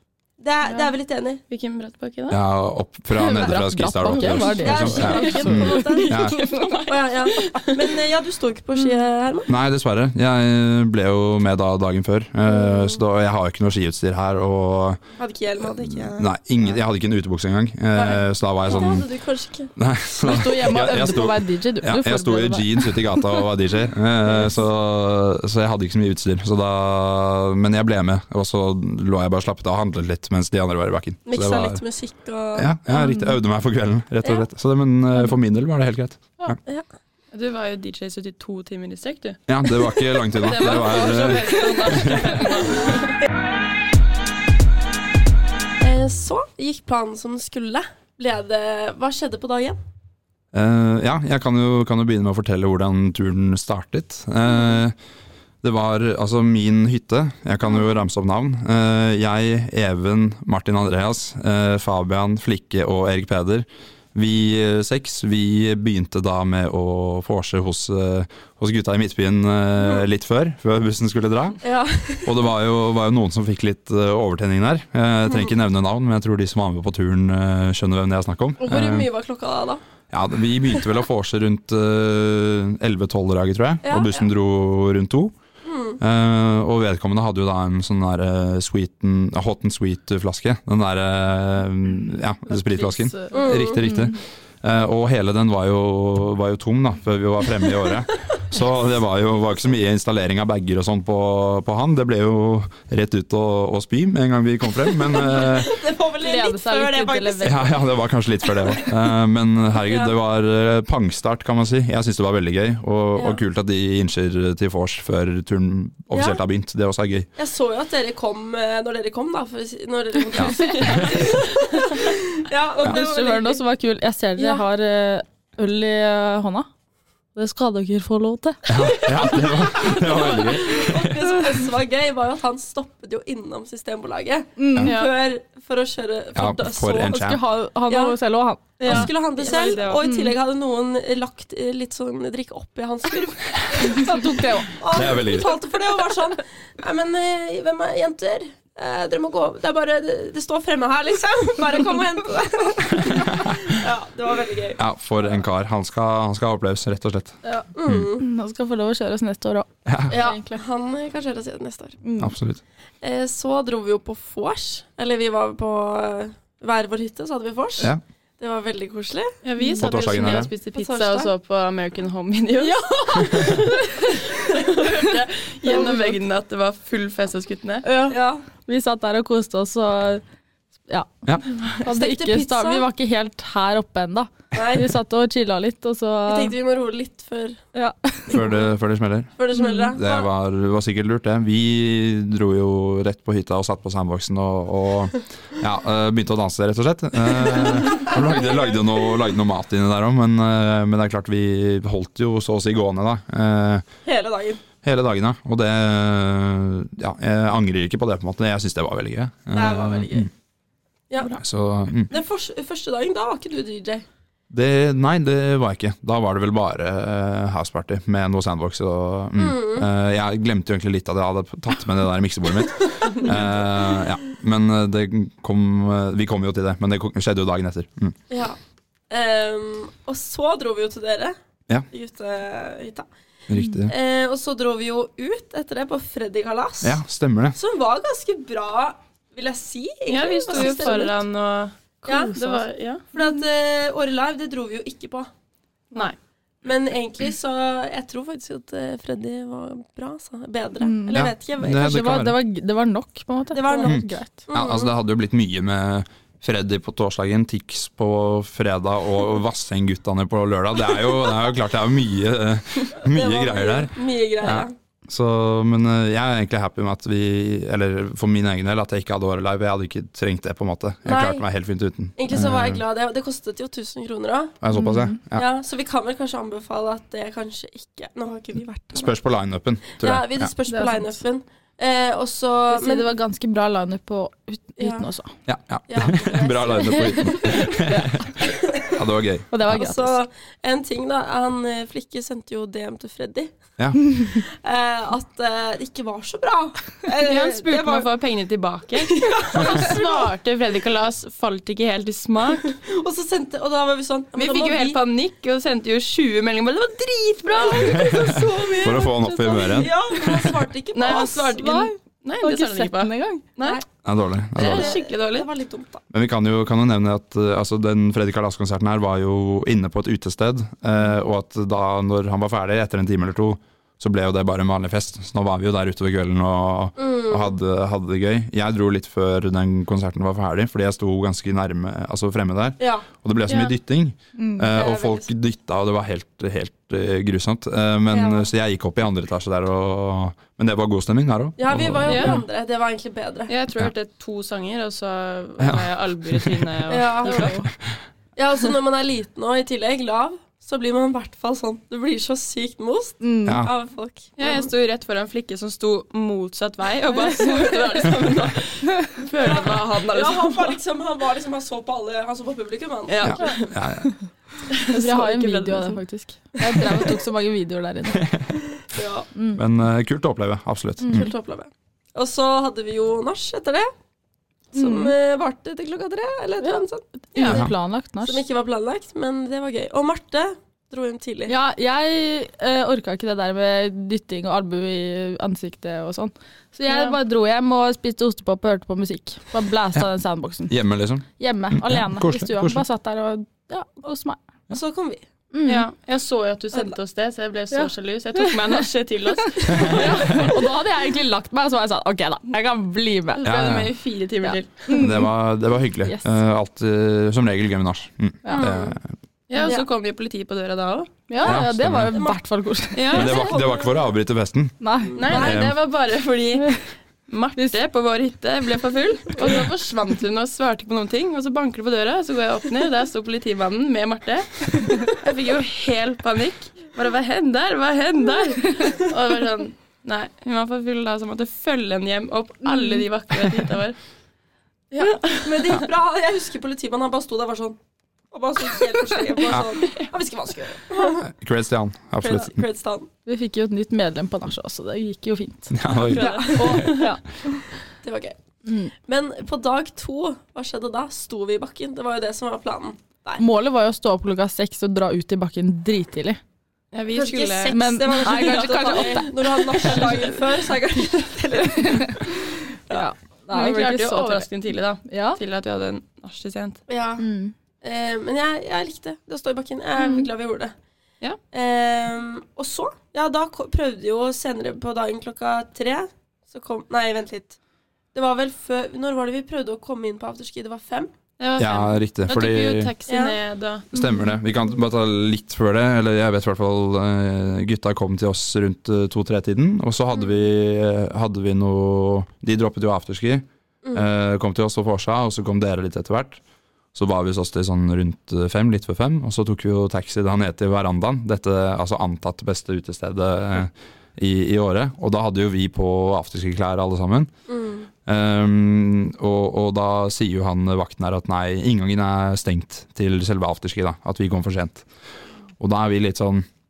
Det, er- det er vi litt enig i. Hvilken brattbakke da? ja opp fra nede fra Skistar og Brattbakke oppover. var det. Det er Liksom, ja. skibakken, på en måte. Ja. Å, ja, ja. Men eh, ja, du sto ikke på ski, Herman. Nei, dessverre. Jeg eh, ble jo med da dagen før, eh, så da, jeg har jo ikke noe skiutstyr her. Og Hadde ikke hjelm, hadde ikke nei, ingen, jeg hadde ikke en utebukse engang, eh, så da var jeg Det sånn hadde du kanskje ikke. Nei, så, Du sto hjemme og Jeg- jeg øvde på sto- å være DJ, du. ja, jeg Du sto i forberedte deg. jeans ute i gata og var DJ, eh, så, så jeg hadde ikke så mye utstyr. Så da, men jeg ble med, og så lå jeg bare og slappet av og handlet litt mens de andre var i bakken. Så det Miksa var- litt musikk og Ja, ja, riktig. Øvde meg for kvelden, rett og Ja. slett. Så det, men eh, for min del var det helt greit. Du var jo DJ 72 timer i strekk, du. Ja, det var ikke langt unna. Det Det var var, vors og eh, fest og nach. Eh, Så gikk planen som den skulle. Ble det Hva skjedde på dag én? eh, ja, jeg kan jo, kan jo begynne med å fortelle hvordan turen startet. Eh, det var altså min hytte. Jeg kan jo ramse opp navn. Eh, jeg, Even, Martin Andreas, eh, Fabian, Flikke og Erik Peder. Vi eh, seks vi begynte da med å vorse hos, eh, hos gutta i Midtbyen eh, litt før, før bussen skulle dra. Ja. Og det var jo, var jo noen som fikk litt eh, overtenning der. Eh, Jeg trenger Mhm. ikke nevne navn, men jeg tror de som var med på turen eh, skjønner hvem det er snakk om. Og hvor Eh, mye var klokka da? ja, Vi begynte vel å vorse rundt eh, 11-12-draget, tror jeg, Ja, og bussen dro rundt to. Hmm. Eh, og vedkommende hadde jo da en sånn der eh, sweet and, hot and sweet-flaske. Den der eh, ja, spritflasken. Så- Mm. Riktig, riktig. Eh, og hele den var jo, var jo tom da, før vi var fremme i året. Så det var jo var ikke så mye installering av bager og sånn på, på han. Det ble jo rett ut og, og spy med en gang vi kom frem. Men eh, Det var vel Glede litt før seg litt det, til det faktisk. leverte. ja, ja, det var kanskje litt før det òg. men herregud, det var eh, pangstart, kan man si. Jeg syns det var veldig gøy, og, og kult at de innser til vors før turen offisielt har begynt. Det også er gøy. Jeg så jo at dere kom eh, når dere kom, da. For, å si- når dere kom til huset. ja, og det Første var var veldig noe som var kul. Jeg ser dere Ja. har eh, øl i eh, hånda. Det skal dere få lov til. Ja, det var, det var veldig gøy. Det som også var gøy, var jo at han stoppet jo innom Systembolaget Mm. Ja. før, for å kjøre Ja, da- for en Skulle champ. ha, han Ja. og selv og han. så, Han skulle handle Ja, selv, det var- og i tillegg hadde noen lagt eh, litt sånn drikke oppi hans kurv. Så han tok det òg. Og Det er han veldig gøy. betalte for det og var sånn Nei, men eh, hvem er jenter? Eh, dere må gå over. Det er bare Det, det står fremme her, liksom. Bare kom og hente det. ja, det var veldig gøy. Ja, for en kar. Han skal, han skal ha opplevelse, rett og slett. Mm. Han skal få lov å kjøre oss neste år òg. Ja, han eh, kan kjøre oss igjen neste år. Mm. Absolutt. Eh, så dro vi jo på vors. Eller vi var på eh, hver vår hytte, så hadde vi vors. Ja. Det var veldig koselig. Ja, vi satt jo torsdagen, så mye ja. og spiste På pizza torsdag. og så på American Home Videos. Ja! Gjennom veggen at det var full fest hos guttene. Ja. Vi satt der og koste oss og ja. Ja. Hadde Stekte ikke pizza. sta- vi var ikke helt her oppe ennå. Nei, Vi satt og chilla litt, og så vi tenkte vi må roe litt før, ja. Før det, før det smeller. før det smeller. Mm, Det var, var sikkert lurt, det. Vi dro jo rett på hytta og satt på sandboxen og, og ja, eh, begynte å danse, rett og slett. Eh, og lagde, lagde, noe, lagde noe mat inni der òg, men, eh, men det er klart vi holdt jo så å si gående da. eh, Hele dagen. hele dagen, da. Og det Ja, jeg angrer ikke på det, på en måte. Jeg syns det var veldig gøy. Det var veldig gøy. Mm. Ja. Så mm. Den fors- første dagen, da var ikke du DJ. det, Nei, det var jeg ikke. Da var det vel bare eh, houseparty med noe sandbox og mm. Eh, Jeg glemte jo egentlig litt at jeg hadde tatt med det der miksebordet mitt. Eh, ja. Men eh, det kom eh, Vi kom jo til det, men det ko- skjedde jo dagen etter. Mm. Ja. Ehm, og så dro vi jo til dere. Ja. i Hyttehytta. Riktig. Eh, og så dro vi jo ut etter det på Freddy Kalas, Ja, stemmer det. som var ganske bra, vil jeg si. egentlig. Ja, vi Hva sto jo synes dere om det? foran og Ja, det var, ja. For at eh, Året Live, det dro vi jo ikke på. Nei. Men egentlig så Jeg tror faktisk at eh, Freddy var bra, altså. Bedre. Mm. Eller jeg Ja. vet Mm. ikke. Det- Jeg, Kanskje det, kan var, være. det, var, det var nok, på en måte. Det var nok. greit. Ja, altså Det hadde jo blitt mye med Freddy på torsdagen, Tix på fredag og Vassengutane på lørdag. Det er jo, det er jo klart det er jo mye, eh, det mye var greier der. Mye greier. Ja. Så, men eh, jeg er egentlig happy med at vi, eller for min egen del, at jeg ikke hadde året live. Jeg hadde ikke trengt det, på en måte. Jeg Nei. klarte meg helt fint uten. Egentlig så var jeg glad. Det, det kostet jo 1000 kroner òg. Er det såpass, jeg? Ja. Eh. Ja. så vi kan vel kanskje anbefale at det kanskje ikke Nå har ikke vi vært der. Spørs på lineupen, tror Ja, jeg. vi Ja. spørs Det på er sant. lineupen. Eh, og så Si det var ganske bra lineup på ut- Ja. uten også. Ja, ja. ja, det- Bra lineup på utenfor. ja, det var gøy. Og det var Og gratis. så en ting, da. Han eh, Flikke sendte jo DM til Freddy. Ja. Eh, at eh, det ikke var så bra. Eh, Han det spurte om var- å få pengene tilbake. Så svarte Fredrik og Lars falt ikke helt i smak. Og så sendte Og da var vi sånn ja, men Vi da fikk må jo helt panikk og sendte jo 20 meldinger. bare, Det var dritbra! så mye. For å få han opp i humøret igjen. Ja, men han svarte ikke på Nei, han oss. svarte ikke. Nei, Nei, Har ikke det svarte han sett ikke på. den engang. Nei, Det er dårlig. Det er det dårlig. var skikkelig dårlig. Det var litt dumt, da. Men vi kan jo, kan jo nevne at eh, altså, den Freddy Kalas-konserten her var jo inne på et utested, eh, og at da når han var ferdig, etter en time eller to, så ble jo det bare en vanlig fest. Så nå var vi jo der utover kvelden og, Mm. og hadde, hadde det gøy. Jeg dro litt før den konserten var ferdig, fordi jeg sto ganske nærme, altså fremme der. Ja. Og det ble så Ja. mye dytting, Det eh, Mm. er og folk dytta, og det var helt, helt eh, grusomt. Eh, men, Ja. Så jeg gikk opp i andre etasje der, og, men det var god stemning der òg. ja, vi var jo Ja. på andre. Det var egentlig bedre. Jeg tror jeg hørte to sanger, og så var jeg albuer i trynet. og- Ja. Ja, altså når man er liten og i tillegg lav, så blir man i hvert fall sånn Du blir så sykt most Mm. Ja. av folk. Ja, jeg sto rett foran flikke som sto motsatt vei, og bare så ut det sammen. og Føler at det var han der. Ja, liksom. han var liksom Han, var liksom, han så på alle Han så på publikum, han. Ja. Ja, ja. Jeg tror jeg har Så en ikke video av det, veldig- faktisk. Jeg drev og tok så mange videoer der inne. Ja, Men eh, kult å oppleve, absolutt. Mm. Fullt håpla med. Og så hadde vi jo nach etter det, som Mm. eh, varte til klokka tre, eller et eller annet sånt. Ja. Planlagt nach. Som ikke var planlagt, men det var gøy. Og Marte dro hjem tidlig. Ja, jeg eh, orka ikke det der med dytting og albu i ansiktet og sånn. Så jeg Ja. bare dro hjem og spiste ostepop og hørte på musikk. Bare blæsta den soundboxen. Hjemme, liksom. Hjemme, alene koselig, i stua. koselig. Bare satt der og ja, hos meg. Og så kom vi. Mm. Ja, jeg så jo at du sendte oss det, så jeg ble så Ja. sjalu. Så jeg tok meg en nasje til oss. Så Og da hadde jeg egentlig lagt meg, og så var jeg sånn OK, da. Jeg kan bli med. ble Ja, ja. det med i fire Ja. timer til. Det var, det var hyggelig. Yes. Eh, alltid, som regel gøy med nach. Mm. Ja. Det, Ja, og Ja. så kom jo politiet på døra da òg. Ja, Ja, ja det var jo i stemmer. hvert fall koselig. Ja. men det var, det var ikke for å avbryte festen. Nei. Nei, nei, det var bare fordi Marte på vår hytte ble for full, og så forsvant hun og svarte ikke på noen ting. Og så banker det på døra, og så går jeg opp ned, og der sto politimannen med Marte. Jeg fikk jo helt panikk. Bare hva hender? Hva hender? Og det var sånn Nei, hun var for full da, så jeg måtte følge henne hjem opp alle de vakre hytta vår. Ja. Men det gikk bra. Jeg husker politimannen, han bare sto der og var sånn. Og bare så helt forskjellig på sånn. Han visste ikke hva han skulle gjøre. Creds til han, absolutt. Creds- Creds til han. Vi fikk jo et nytt medlem på nachet også, det gikk jo fint. Ja, det var hyggelig. Og, ja. Det var gøy. Mm. Men på dag to, hva skjedde da? Sto vi i bakken? Det var jo det som var planen. Målet var jo å stå opp klokka seks og dra ut i bakken drittidlig. Ja, vi Kanskje ikke skulle seks, men- det var nei, kanskje, greit å kanskje- ta kanskje i. Når du hadde nachspiel dagen før, så er det kanskje Ja. Men vi det var ikke klarte jo så tidlig. overraskende tidlig, da. Ja. Til at vi hadde en nach til sent. Ja. Mm. Eh, men jeg, jeg likte det å stå i bakken. Jeg er glad vi gjorde det. Ja. Eh, og så, ja, da ko- prøvde jo senere på dagen klokka tre, så kom Nei, vent litt. Det var vel før Når var det vi prøvde å komme inn på afterski? Det var fem? Det var Ja, fint. riktig. Da tok vi jo Fordi taxi Ja. ned og Stemmer det. Vi kan bare ta litt før det. Eller jeg vet i hvert fall eh, Gutta kom til oss rundt eh, to-tre-tiden. Og så hadde vi, eh, hadde vi noe De droppet jo afterski. eh, kom til oss på Forsa, og så kom dere litt etter hvert. Så var vi hos oss til sånn rundt eh, fem, litt før fem. Og så tok vi jo taxi da ned til verandaen. Dette altså antatt beste utestedet eh, i, i året. Og da hadde jo vi på afterski-klær alle sammen. Um, og, og da sier jo han eh, vakten her at nei, inngangen er stengt til selve afterski, da. At vi kom for sent. Og da er vi litt sånn